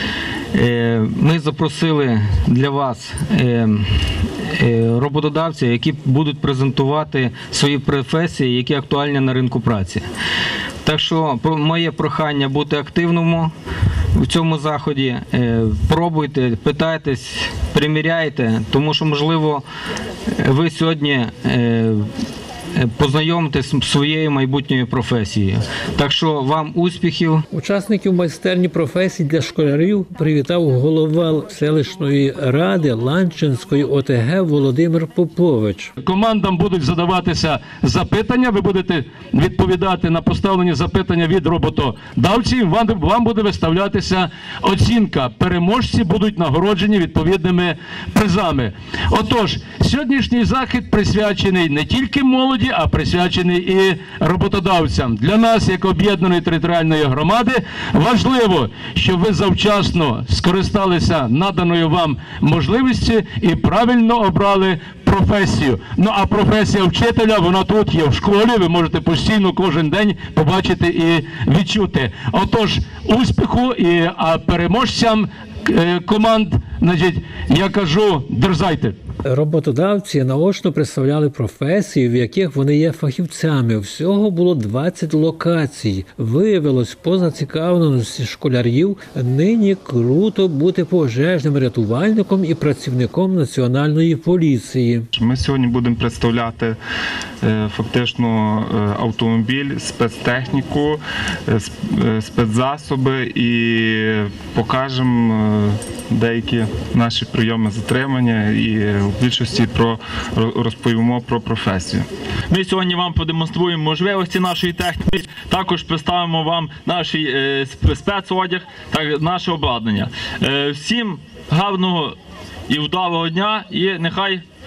е, Ми запросили для вас е, роботодавців, які будуть презентувати свої професії, які актуальні на ринку праці. Так що моє прохання бути активному в цьому заході. Е, Пробуйте, питайтесь, приміряйте, тому що можливо ви сьогодні. Е, Познайомитись з своєю майбутньою професією. Так що вам успіхів, Учасників майстерні професій для школярів привітав голова селищної ради Ланчинської ОТГ Володимир Попович. Командам будуть задаватися запитання. Ви будете відповідати на поставлені запитання від роботодавців. Вам, вам буде виставлятися оцінка. Переможці будуть нагороджені відповідними призами. Отож, сьогоднішній захід присвячений не тільки молоді, а присвячений і роботодавцям. Для нас, як об'єднаної територіальної громади, важливо, щоб ви завчасно скористалися наданою вам можливістю і правильно обрали професію. Ну а професія вчителя, вона тут є в школі. Ви можете постійно кожен день побачити і відчути. Отож, успіху і а переможцям е, команд, значить, я кажу, дерзайте. Роботодавці наочно представляли професії, в яких вони є фахівцями. Всього було 20 локацій. Виявилось по зацікавленості школярів. Нині круто бути пожежним рятувальником і працівником національної поліції. Ми сьогодні будемо представляти е, фактично е, автомобіль, спецтехніку, е, сп- спецзасоби і покажемо деякі наші прийоми затримання і більшості про розповімо про професію. Ми сьогодні вам продемонструємо можливості нашої техніки. Також представимо вам наш е, спецодяг та наше обладнання. Е, всім гарного і вдалого дня, і нехай